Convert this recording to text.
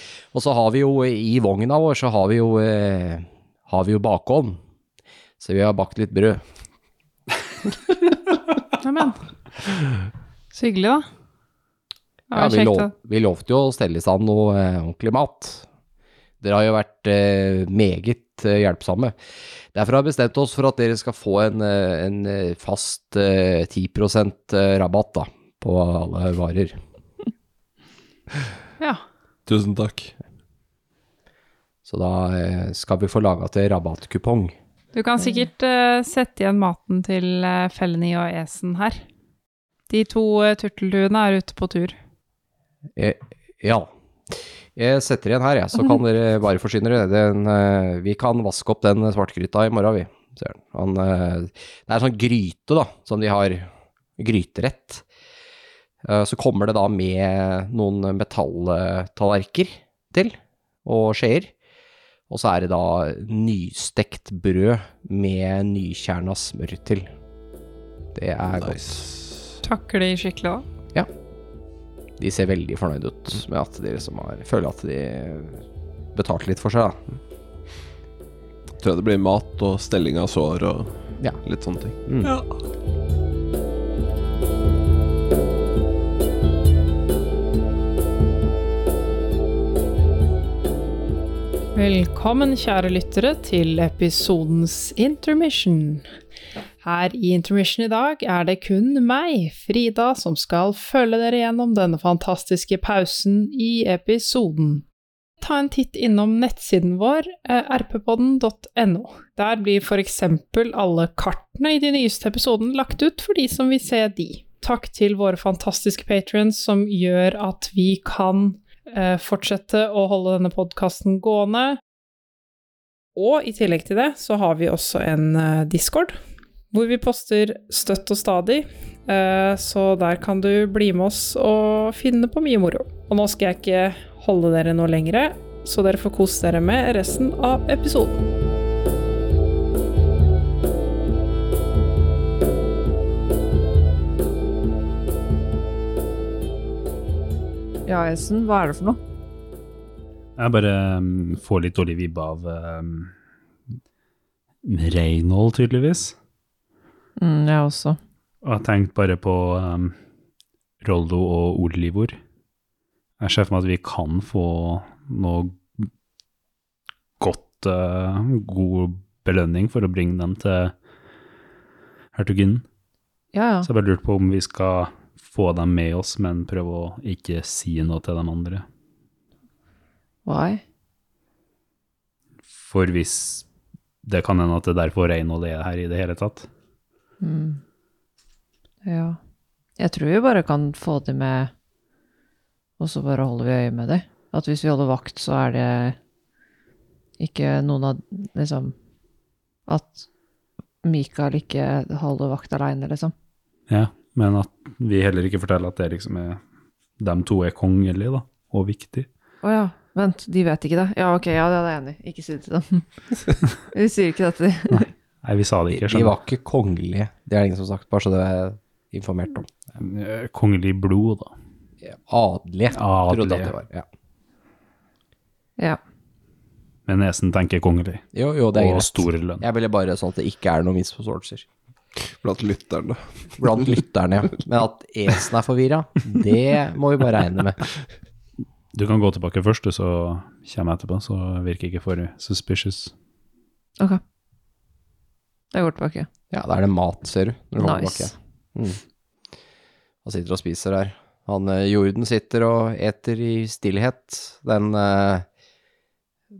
Og så har vi jo eh, i vogna vår, så har vi jo eh, Har vi jo bakovn. Så vi har bakt litt brød. Neimen. Så hyggelig, da. Det Ja, var vi, kjekt, lov, da. vi lovte jo å stelle i stand noe eh, ordentlig mat. Dere har jo vært eh, meget eh, hjelpsomme. Derfor har vi bestemt oss for at dere skal få en, eh, en eh, fast eh, 10 rabatt da, på alle varer. Ja. Tusen takk. Så da eh, skal vi få laga til rabattkupong. Du kan sikkert eh, sette igjen maten til uh, Felny og Esen her. De to uh, turtelduene er ute på tur. Eh, ja. Jeg setter igjen her, jeg, så kan dere bare forsyne dere. Den, eh, vi kan vaske opp den svartgryta i morgen, vi. Sier han. Han, eh, det er sånn gryte, da, som de har gryterett. Eh, så kommer det da med noen metalltallerker til, og skjeer. Og så er det da nystekt brød med nykjerna smør til. Det er godt. Nice. Takler de skikkelig, da? De ser veldig fornøyd ut med at de liksom har Føler at de betalte litt for seg, da. Tror jeg det blir mat og stelling av sår og Ja. litt sånne ting. Velkommen, kjære lyttere, til episodens intermission. Her i intermission i dag er det kun meg, Frida, som skal følge dere gjennom denne fantastiske pausen i episoden. Ta en titt innom nettsiden vår, eh, rppodden.no. Der blir for eksempel alle kartene i de nyeste episoden lagt ut for de som vil se de. Takk til våre fantastiske patrons som gjør at vi kan eh, fortsette å holde denne podkasten gående. Og i tillegg til det så har vi også en eh, Discord, hvor vi poster støtt og stadig. Eh, Så der kan du bli med oss og finne på mye moro. Og nå skal jeg ikke holde dere noe lengre, så dere får kose dere med resten av episoden. Ja, Jensen, hva er det for noe? Jeg bare mm, får litt dårlig vibbe av um, Reynold, tydeligvis. Mm, jeg også. Og jeg tenkte bare på um, Rollo og Olivor. Jeg ser for meg at vi kan få noe godt, eh, god belønning for å bringe dem til hertuginnen. Ja, ja. Så jeg bare lurte på om vi skal få dem med oss, men prøve å ikke si noe til de andre. Why? For hvis det kan hende at det er derfor Reynold er her i det hele tatt. Mm. Ja. Jeg tror vi bare kan få de med, og så bare holder vi øye med dem. At hvis vi holder vakt, så er det ikke noen av Liksom At Mikael ikke holder vakt aleine, liksom. Ja, men at vi heller ikke forteller at det liksom er de to er kongelige, da, og viktig. Å ja. Vent, de vet ikke det? Ja, ok, ja, det er jeg enig i. Ikke si det til dem. Vi sier ikke det til dem. Nei, vi sa De, det ikke, de skjønner var ikke kongelige, det er det ingen som har sagt, bare så det er informert om. du. Eh, Kongelig blod, da. Adelige, trodde at Adelige. det var. Ja. Ja. Men Esen tenker kongelig, Jo, jo, det er og greit. stor lønn. Jeg ville bare sånn at det ikke er noen misforståelser Blant lytterne. blant lytterne. ja. Men at Esen er forvirra, det må vi bare regne med. Du kan gå tilbake først, du, så kommer jeg etterpå, så virker ikke for suspicious. Ok. Jeg går tilbake. Ja, da er det mat, ser du. Når du kommer Nice. tilbake. Han sitter og spiser der. Han eh, Jorden sitter og eter i stillhet. Den eh,